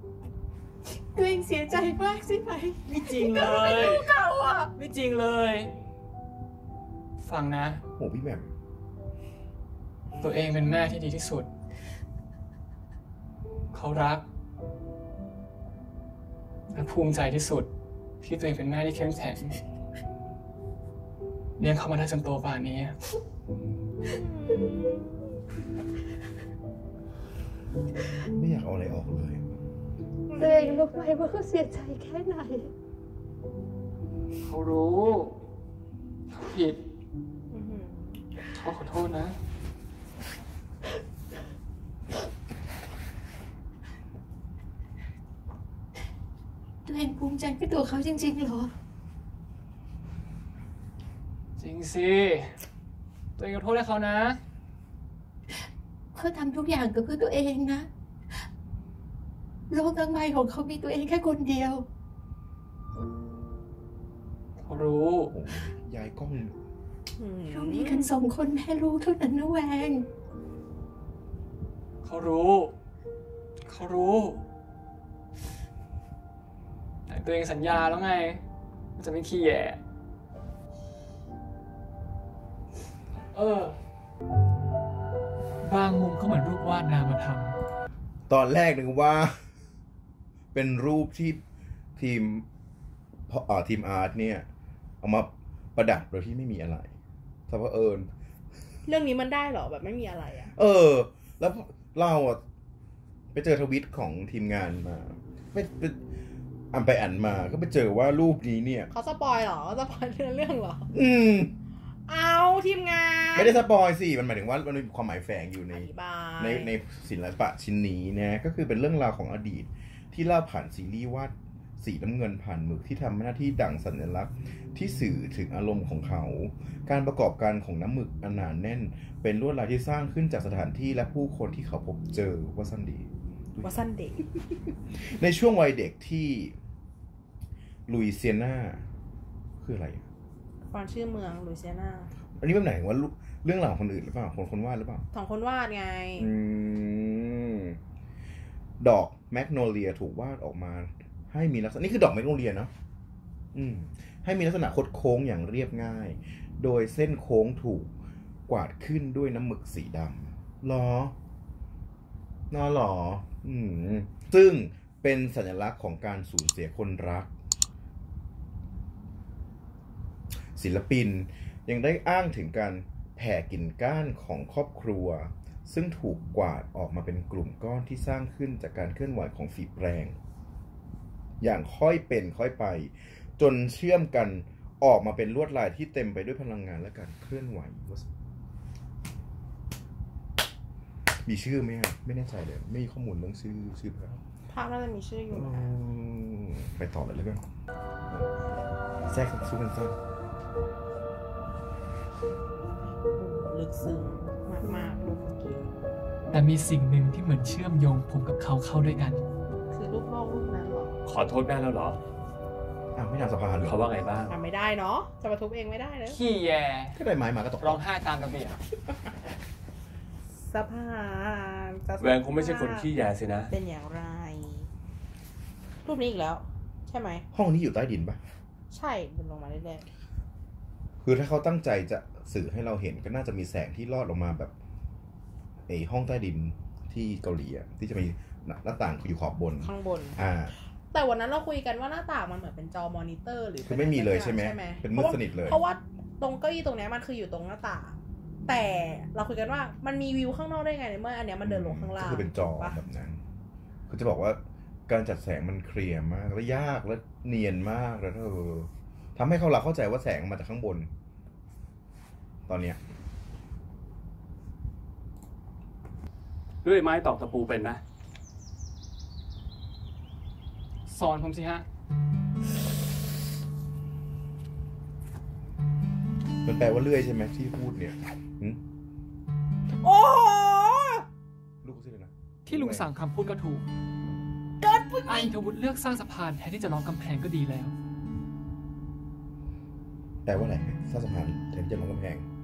ตัวเองเสียใจมากใช่ไหมไม่จริงเลยเขาอะไม่จริงเลย ฟังนะ โหพี่แหม่มตัวเองเป็นแม่ที่ดีที่สุด เขารัก และภูมิใจที่สุด ที่ตัวเองเป็นแม่ที่เข้มแข็งเลี้ยงเขามาได้จนโตป่านนี้ ไม่อยากเอาอะไรออกเลยตัวเองรู้ไหมว่าเขาเสียใจแค่ไหน เขารู้เขาผิดอื้อหือเขาขอโทษนะ ตัวเองภูมิใจในตัวเขาจริง ๆ เหรอ จริงสิ ตัวเองขอโทษให้เขานะ เขาทำทุกอย่างก็เพื่อตัวเองนะ โลกทั้งใบของเขามีตัวเองแค่คนเดียวเขารู้โอ้ยย้ายกล้องอืมเรามีกันสองคนแม่ลูกเท่านั้นนะแวง เขารู้ เขารู้แต่ตัวเองสัญญาแล้วไงว่าจะไม่ขี้แย่เออ บางมุมก็เหมือนรูปวาดนามธรรมตอนแรกนึกว่า เป็นรูปที่ทีมพออ่าทีมอาร์ตเนี่ย เอามาประดับโดยที่ไม่มีอะไรแต่ว่าเอิญเรื่องนี้มันได้เหรอแบบไม่มีอะไรอะเออ แล้วเราอะไปเจอทวิตของทีมงานมาไปไปอ่านไปอ่านมา ก็ไปเจอว่ารูปนี้เนี่ย เขาสปอยเหรอสปอยเรื่องเรื่องเหรอ อืม เอาทีมงาน ไม่ได้สปอยสิมันหมายถึงว่ามันมีความหมายแฝงอยู่ในอธิบายในในศิลปะชิ้นนี้นะก็คือเป็นเรื่องราวของอดีต ที่เล่าผ่านซีรีส์วาดสีน้ำเงินผ่านหมึกที่ทำหน้าที่ดั่งสัญลักษณ์ ที่สื่อถึงอารมณ์ของเขา การประกอบการของน้ำหมึกอันหนาแน่น เป็นลวดลายที่สร้างขึ้นจากสถานที่และผู้คนที่เขาพบเจอว่าสั้นดีว่าสั้นเด็ก ในช่วงวัยเด็กที่ลุยเซียนาคืออะไรอะ ฟังชื่อเมืองลุยเซียนา อันนี้เป็นไหนว่าเรื่องราวของคนอื่นหรือเปล่าคนคนวาดหรือเปล่าสองคนวาดไง อืมดอกแมกโนเลียถูกวาดออกมา ให้มีลักษณะนี่คือดอกแมกโนเลียเนาะอืม ให้มีลักษณะคดโค้งอย่างเรียบง่าย โดยเส้นโค้งถูกกวาดขึ้นด้วยน้ำหมึกสีดำหรอนอหรอ อืม ซึ่งเป็นสัญลักษณ์ของการสูญเสียคนรัก ศิลปิน ยังได้อ้างถึงการแผ่กิ่นก้านของครอบครัว ซึ่งถูกกวาดออกมาเป็นกลุ่มก้อนที่สร้างขึ้นจากการเคลื่อนไหวของฝีแปรงอย่างค่อยเป็นค่อยไป จนเชื่อมกันออกมาเป็นลวดลายที่เต็มไปด้วยพลังงานและการเคลื่อนไหว มีชื่อไหมครับไม่แน่ใจเลย ไม่มีข้อมูลเรื่องชื่อชื่อพระภาพน่าจะมีชื่ออยู่อืนะมไปต่อเลยแล้วกันแทรกสู้กันสั้น ลึกซึ้งมากๆรูปเมื่อกี้แต่มีสิ่งหนึ่งที่เหมือนเชื่อมโยงผมกับเขาเข้าด้วยกัน คือรูปโลกรูปนั้นเหรอขอโทษแม่แล้วเหรออ้าวไม่ทำสะพานเหรอเขาว่าไงบ้างทำไม่ได้เนาะจะมาทุบเองไม่ได้เลยขี้แย่ก็ได้ไม้มาก็ตกร้องไห้ตามระเบียบสะพานจะแวงคงไม่ใช่คนขี้แยสินะ เป็นอย่างไร รูปนี้อีกแล้ว ใช่ไหมห้องนี้อยู่ใต้ดินปะใช่เดินลงมาเรื่อยคือถ้าเขาตั้งใจจะ สื่อให้เราเห็นก็น่าจะมีแสงที่ลอดลงมาแบบไอห้องใต้ดินที่เกาหลีอะที่จะมีหน้าต่างอยู่ขอบบนๆข้างบน อ่า แต่วันนั้นเราคุยกันว่าหน้าต่างมันเหมือนเป็นจอมอนิเตอร์หรือคือไม่มีเลยใช่ไหมใช่ไหมเป็นมืดสนิทเลย เพราะว่าตรงเก้าอี้ตรงเนี้ยมันคืออยู่ตรงหน้าต่าง แต่เราคุยกันว่ามันมีวิวข้างนอกได้ไงในเมื่ออันเนี้ยมันเดินลงข้างล่างก็คือเป็นจอถูกปะแบบนั้นคือจะบอกว่าการจัดแสงมันเคลียร์มากและยากและเนียนมากแล้วเธอทำให้เขาเราเข้าใจว่าแสงมาจากข้างบน ตอนเนี้ยด้วยไม้ตอกตะปูเป็นนะ สอนผมสิฮะ มันแปลว่าเลื่อยใช่ไหมที่พูดเนี่ยหึโอ้โหลูกเขาชื่ออะไรนะที่ลุงสั่งคำพูดก็ถูกไอ้ทวุฒิเลือกสร้างสะพานแทนที่จะล้อมกำแพงก็ดีแล้ว แปลว่าอะไรสร้างสะพานแทนที่จะล้อมกำแพง